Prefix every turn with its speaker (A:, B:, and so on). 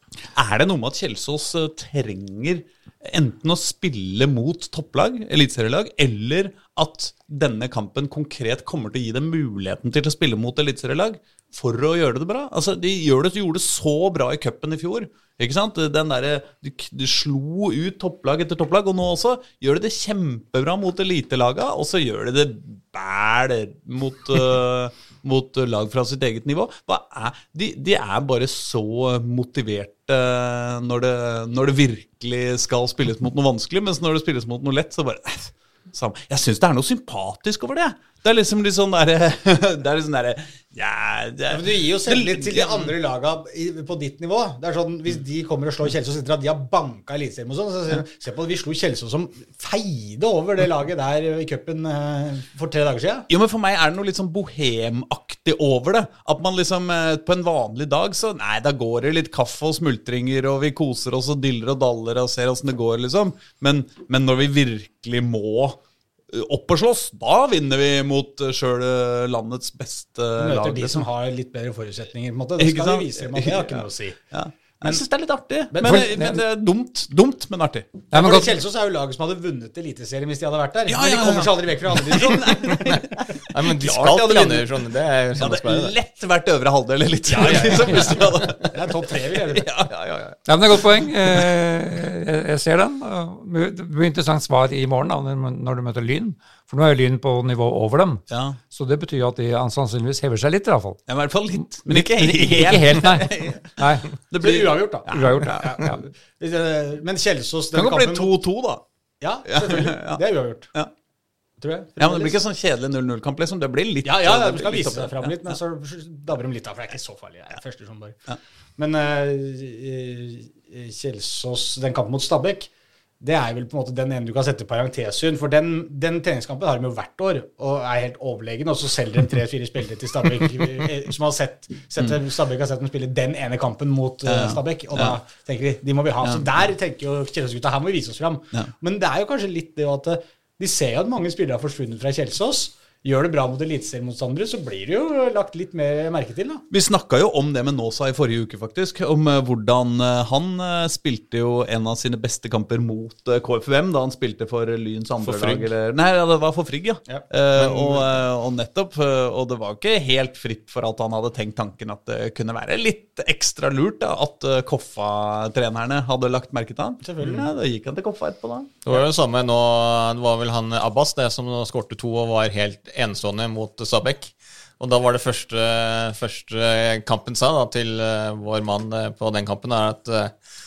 A: Er det noe med at Kjelsås eh, trenger enten å spille mot topplag, eliteserielag, eller at denne kampen konkret kommer til å gi dem muligheten til å spille mot eliteserielag for å gjøre det bra? Altså, De gjør det, gjorde det så bra i cupen i fjor. Ikke sant? Den der, de, de slo ut topplag etter topplag, og nå også gjør de det kjempebra mot elitelaga, og så gjør de det bæl mot, eh, mot lag fra sitt eget nivå. Er, de, de er bare så motiverte når det, når det virkelig skal spilles mot noe vanskelig, mens når det spilles mot noe lett, så bare eh. Jeg syns det er noe sympatisk over det. Det er liksom litt sånn derre Det er litt sånn derre ja, det,
B: men Du gir jo selvtillit til de andre laga på ditt nivå. Det er sånn, Hvis de kommer og slår Kjelsås etter at de har banka Eliteserien og sånn, så sier de, se på vi slo Kjelsås som feide over det laget der i cupen eh, for tre dager siden.
A: Jo, men For meg er det noe litt sånn bohemaktig over det. At man liksom eh, på en vanlig dag så Nei, da går det litt kaffe og smultringer, og vi koser oss og diller og daller og ser åssen det går, liksom. Men, men når vi virkelig må opp og slåss, da vinner vi mot sjøl landets beste
B: Du møter
A: lag.
B: de
A: liksom.
B: som har litt bedre forutsetninger. på en måte. Da skal vi vise dem at det har ikke noe å si.
A: Ja. Jeg syns det er litt artig. Men,
B: Men-
A: men, det er dumt. Dumt, men artig.
C: Ja, men
B: for Kjelsås er jo laget som hadde vunnet Eliteserien hvis de hadde vært der.
A: Ja,
B: men
A: ja,
B: de kommer
A: ja.
B: seg aldri vekk fra andredivisjon.
D: Nei, men de skal til andredivisjon. Det er jo
A: Det
D: sånn det
A: hadde lett vært øvre halvdel eller litt. liksom, hvis de hadde-
B: Det er topp tre, vi gjør det.
A: ja, ja, ja, ja.
C: ja, men det er et godt poeng. Eh, Jeg, jeg ser den. Det blir interessant svar i morgen da, når når du møter Lyn. For nå er jo Lyn på nivå over dem.
A: ja.
C: Så det betyr jo at de sannsynligvis hever seg litt, i hvert fall.
A: Ja, I hvert fall litt, men ikke
C: Ikke
A: helt.
C: helt, nei. nei.
B: Det blir uavgjort, da.
C: Uavgjort, ja. ja.
B: Men Kjelsås
A: Det kan
B: jo
A: godt bli 2-2, da.
B: Ja, selvfølgelig. Det er uavgjort.
A: Ja.
B: Tror jeg.
A: Ja, men Det blir ikke sånn kjedelig 0-0-kamp, liksom. Det blir litt
B: Ja, ja,
A: ja
B: de skal vise seg
A: opp-
B: fram litt, men så dabber de litt av, for det er ikke så farlig. Det er første som bare.
A: Ja.
B: Men uh, Kjelsås, den kampen mot Stabæk, det er vel på en måte den ene du kan sette parentesund. For den, den treningskampen har de jo hvert år og er helt overlegen, og så selger de tre-fire spillere til Stabæk eh, som har sett, sett Stabæk har sett dem spille den ene kampen mot eh,
A: Ja.
B: Stabæk, og da tenker de de må vi ha. Så der tenker jo Kjelsås-gutta her må vi vise oss fram.
A: Ja.
B: Men det er jo kanskje litt det at eh, de ser jo at mange spillere har forsvunnet fra Kjelsås. Gjør det bra mot eliteseriemotstandere, så blir det jo lagt litt mer merke til, da.
A: Vi snakka jo om det med Nåsa i forrige uke, faktisk. Om eh, hvordan eh, han eh, spilte jo en av sine beste kamper mot KFUM da han spilte for Lyns andre
D: For
A: lag. Eller, nei, ja, det var for Frigg, ja.
B: Ja.
A: Eh, og, og nettopp. og det var ikke helt fritt for at han hadde tenkt tanken at det kunne være litt ekstra lurt da, at Koffa-trenerne hadde lagt merke til han.
B: Selvfølgelig.
A: Ja, Da gikk han til Koffa etterpå, da.
D: Det var jo det samme nå. Det var vel han Abbas det som skårte to og var helt enestående mot Stabæk. Og da var det første, første kampen sa da, til eh, vår mann eh, på den kampen, er at eh,